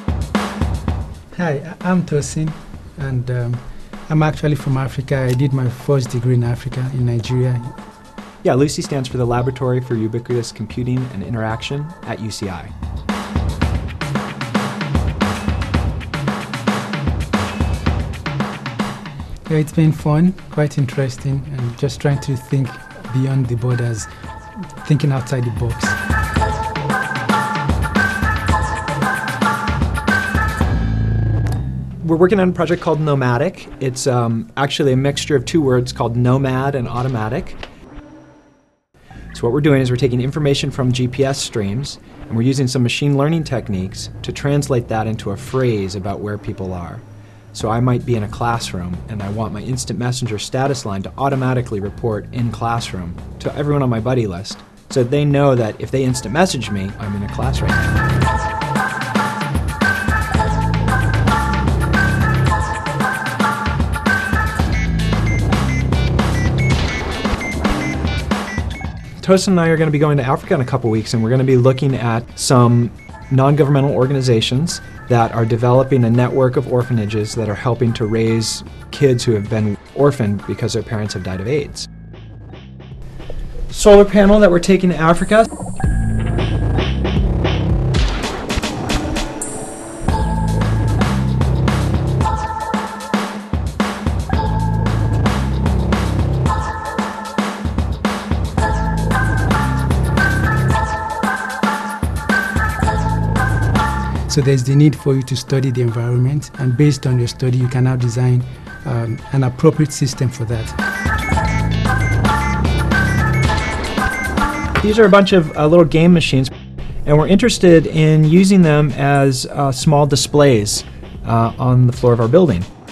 Hi, I'm Tosin, and um, I'm actually from Africa. I did my first degree in Africa, in Nigeria. Yeah, LUCI stands for the Laboratory for Ubiquitous Computing and Interaction at UCI. Yeah, it's been fun, quite interesting, and just trying to think beyond the borders, thinking outside the box. We're working on a project called Nomatic. It's um, actually a mixture of two words called nomad and automatic. So, what we're doing is we're taking information from GPS streams and we're using some machine learning techniques to translate that into a phrase about where people are. So I might be in a classroom and I want my instant messenger status line to automatically report in classroom to everyone on my buddy list so they know that if they instant message me, I'm in a class right now. Tosin and I are going to be going to Africa in a couple weeks and we're going to be looking at some non governmental organizations that are developing a network of orphanages that are helping to raise kids who have been orphaned because their parents have died of AIDS. Solar panel that we're taking to Africa. So there's the need for you to study the environment, and based on your study, you can now design um, an appropriate system for that. These are a bunch of uh, little game machines, and we're interested in using them as uh, small displays uh, on the floor of our building.